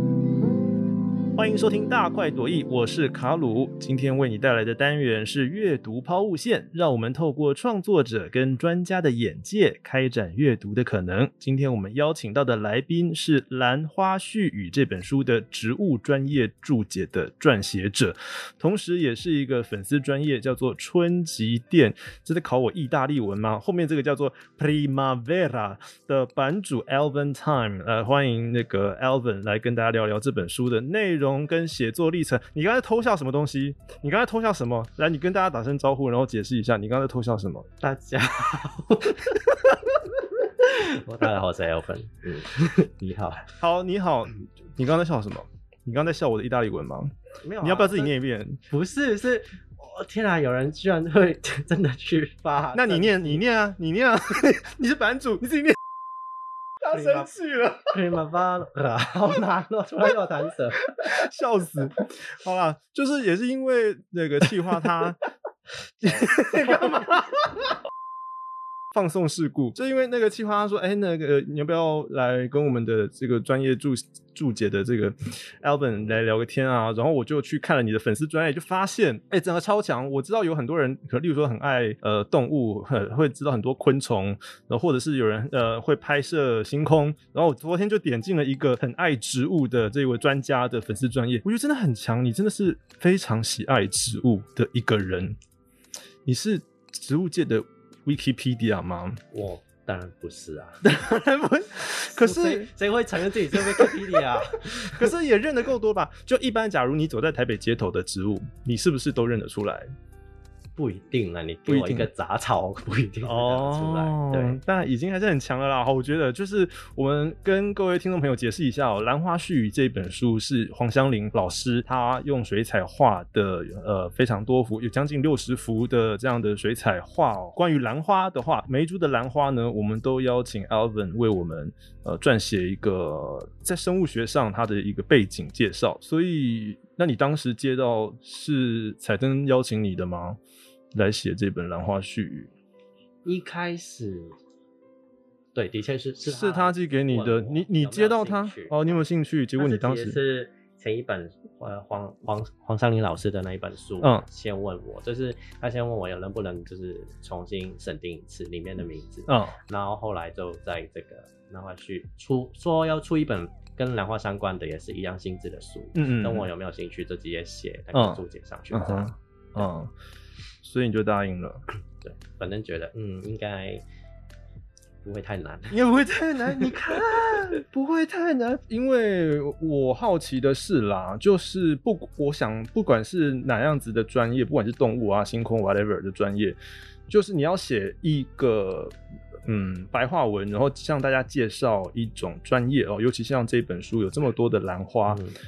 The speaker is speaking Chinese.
欢迎收听《大快朵颐》，我是卡鲁。今天为你带来的单元是阅读抛物线，让我们透过创作者跟专家的眼界，开展阅读的可能。今天我们邀请到的来宾是《兰花絮语》这本书的植物专业注解的撰写者，同时也是一个粉丝专业，叫做春吉店。这在考我意大利文吗？后面这个叫做 Primavera 的版主 Alvin Time，呃，欢迎那个 Alvin 来跟大家聊聊这本书的内容跟写作历程。你刚才偷笑什么东西？你刚才偷笑什么？来，你跟大家打声招呼，然后解释一下你刚才偷笑什么。大家好， 我大家好，我是 Alvin，嗯，你好，好，你好，你刚才笑什么？你刚才笑我的意大利文吗？ 没有、啊你要不要自己？念一遍？不是，是，我、天啊，有人居然会 真的去发，那你念，你念啊，你念啊， 你是版主，你自己念。他生气了。 Primavera，好难哦，突然又弹舌，笑死！好啦，就是也是因为那个气化 他干嘛？ 放送事故，就因为那个气化他说：“哎、那个你要不要来跟我们的这个专业注注解的这个 Alvin 来聊个天啊？”然后我就去看了你的粉丝专业，就发现哎、整个超强。我知道有很多人，可例如说很爱呃动物，很会知道很多昆虫，然后或者是有人呃会拍摄星空，然后我昨天就点进了一个很爱植物的这位专家的粉丝专业，我觉得真的很强，你真的是非常喜爱植物的一个人，你是植物界的 Wikipedia 吗？ 我当然不是啊， 不是可是谁谁会承认自己是 Wikipedia 啊？可是也认得够多吧？就一般，假如你走在台北街头的植物，你是不是都认得出来？ 不一定啊，你不给一我一个杂草，不一定哦，出来，对。但已经还是很强了啦。我觉得就是我们跟各位听众朋友解释一下哦，《兰花絮语》这本书是黄香玲老师她用水彩画的，呃，非常多幅，有将近六十幅的这样的水彩画哦。关于兰花的话，每一株的兰花呢，我们都邀请 Alvin 为我们呃撰写一个在生物学上它的一个背景介绍。所以，那你当时接到是彩灯邀请你的吗？来写这本《兰花絮语》。一开始，对，的确是是是他寄给你的，问我你你有没接有到兴他趣哦，你有没有兴趣？结果但你是当其实时是前一本呃黄黄黄尚林老师的那一本书，嗯先问我，就是他先问我有能不能就是重新审定一次里面的名字，啊然后后来就在这个兰花去出说要出一本跟兰花相关的，也是一样性质的书，嗯嗯，问我有没有兴趣就直接写那个嗯注解上去，嗯这样 哼嗯，所以你就答应了。对，反正觉得嗯，应该不会太难。应该不会太难，你看不会太难，因为我好奇的是啦，就是不，我想不管是哪样子的专业，不管是动物啊、星空 whatever 的专业，就是你要写一个嗯白话文，然后向大家介绍一种专业哦，尤其像这本书有这么多的兰花，嗯